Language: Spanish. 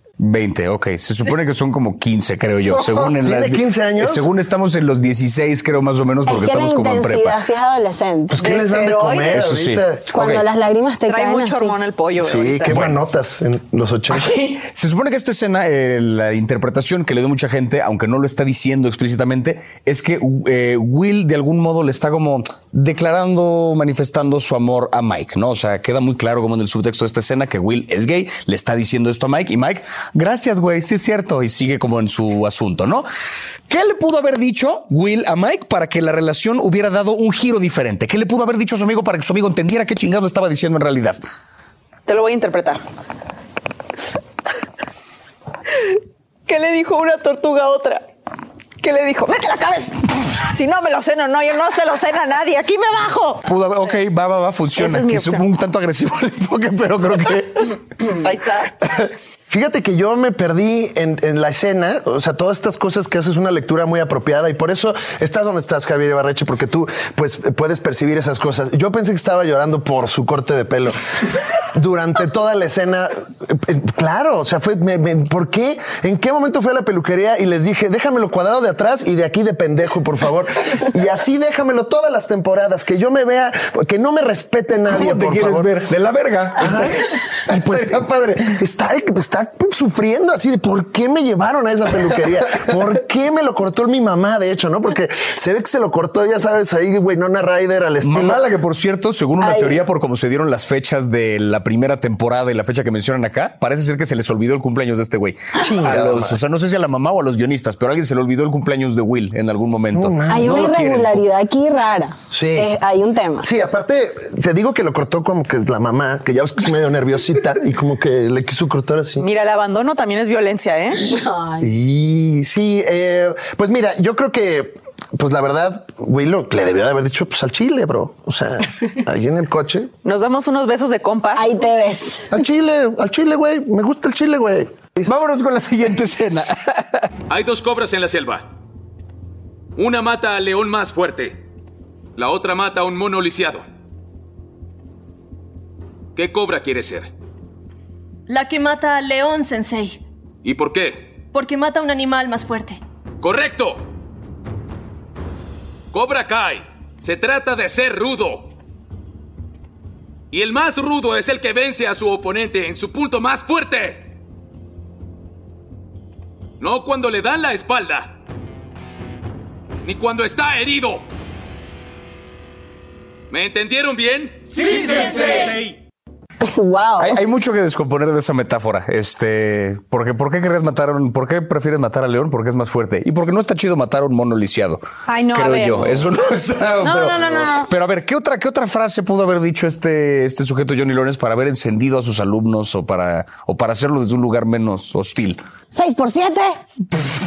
20, ok. Se supone que son como 15, creo yo. Según en la- ¿Tiene 15 años? Según estamos en los 16, creo más o menos, Es porque que la estamos como en intensidad prepa. sí es adolescente. Pues qué les dan de Esteroides. comer Eso sí. ahorita? Cuando Ok. las lágrimas te Trae caen mucho así. hormón el pollo. Sí, ahorita. qué notas en los 80. Se supone que esta escena, eh, la interpretación que le dio mucha gente, aunque no lo está diciendo explícitamente, es que eh, Will de algún modo le está como declarando, manifestando su amor a Mike, ¿no? O sea, queda muy claro como en el subtexto de esta escena que Will es gay, le está diciendo esto a Mike y Mike, gracias, güey, sí es cierto, y sigue como en su asunto, ¿no? ¿Qué le pudo haber dicho Will a Mike para que la relación hubiera dado un giro diferente? ¿Qué le pudo haber dicho a su amigo para que su amigo entendiera qué chingado estaba diciendo en realidad? Te lo voy a interpretar. ¿Qué le dijo una tortuga a otra? ¿Qué le dijo? ¡Mete la cabeza! Si no me lo ceno, no, yo no se lo cena a nadie. ¡Aquí me bajo! Pudo haber, ok, va, va, va, funciona. Esa es mi que es opción. un tanto agresivo el enfoque, pero creo que. Ahí está. Fíjate que yo me perdí en, en la escena, o sea, todas estas cosas que haces una lectura muy apropiada y por eso estás donde estás, Javier Ibarreche, porque tú pues puedes percibir esas cosas. Yo pensé que estaba llorando por su corte de pelo durante toda la escena. eh, eh, Claro, o sea, fue, me- me- ¿por qué? ¿En qué momento fui a la peluquería y les dije, déjamelo cuadrado de atrás y de aquí de pendejo, por favor? Y así déjamelo todas las temporadas, que yo me vea, que no me respete nadie, por favor. De la verga. Este, Ajá. Y pues, Está, está sufriendo así de por qué me llevaron a esa peluquería, por qué me lo cortó mi mamá, de hecho, ¿no? Porque se ve que se lo cortó, ya sabes, ahí, güey, Nona Ryder al estilo. Mamá, la que por cierto, según una Ay. teoría por cómo se dieron las fechas de la primera temporada y la fecha que mencionan acá, parece ser que se les olvidó el cumpleaños de este güey. Chingada A los- madre. O sea, no sé si a la mamá o a los guionistas, pero a alguien se le olvidó el cumpleaños de Will en algún momento. No, Hay No una lo quieren. irregularidad aquí rara. Sí. Eh, hay un tema. Sí, aparte, te digo que lo cortó como que la mamama, que ya ves que es medio nerviosita y como que le quiso cortar así. Mira, el abandono también es violencia, ¿eh? Ay, Y sí, eh, pues mira, yo creo que, pues la verdad, Willow le debió de haber dicho, pues al chile, bro. O sea, ahí en el coche. Nos damos unos besos de compas. ahí te ves. Al chile, al chile, güey. Me gusta el chile, güey. Vámonos con la siguiente escena. Hay dos cobras en la selva. Una mata al león más fuerte. La otra mata a un mono lisiado. ¿Qué cobra quieres ser? La que mata al león, Sensei. ¿Y por qué? Porque mata a un animal más fuerte. ¡Correcto! Cobra Kai. Se trata de ser rudo. Y el más rudo es el que vence a su oponente en su punto más fuerte. No cuando le dan la espalda. Ni cuando está herido. ¿Me entendieron bien? Wow. Oh. Hay, hay mucho que descomponer de esa metáfora. Este, porque ¿por qué querrías matar a un, por qué prefieres matar al león? Porque es más fuerte. Y porque no está chido matar a un mono lisiado. Ay, no, a Creo ver. yo. Eso no está. No, pero, no, no, no, no. Pero a ver, ¿qué otra, qué otra frase pudo haber dicho este, este sujeto Johnny Lawrence para haber encendido a sus alumnos o para, o para hacerlo desde un lugar menos hostil? ¿Seis por siete?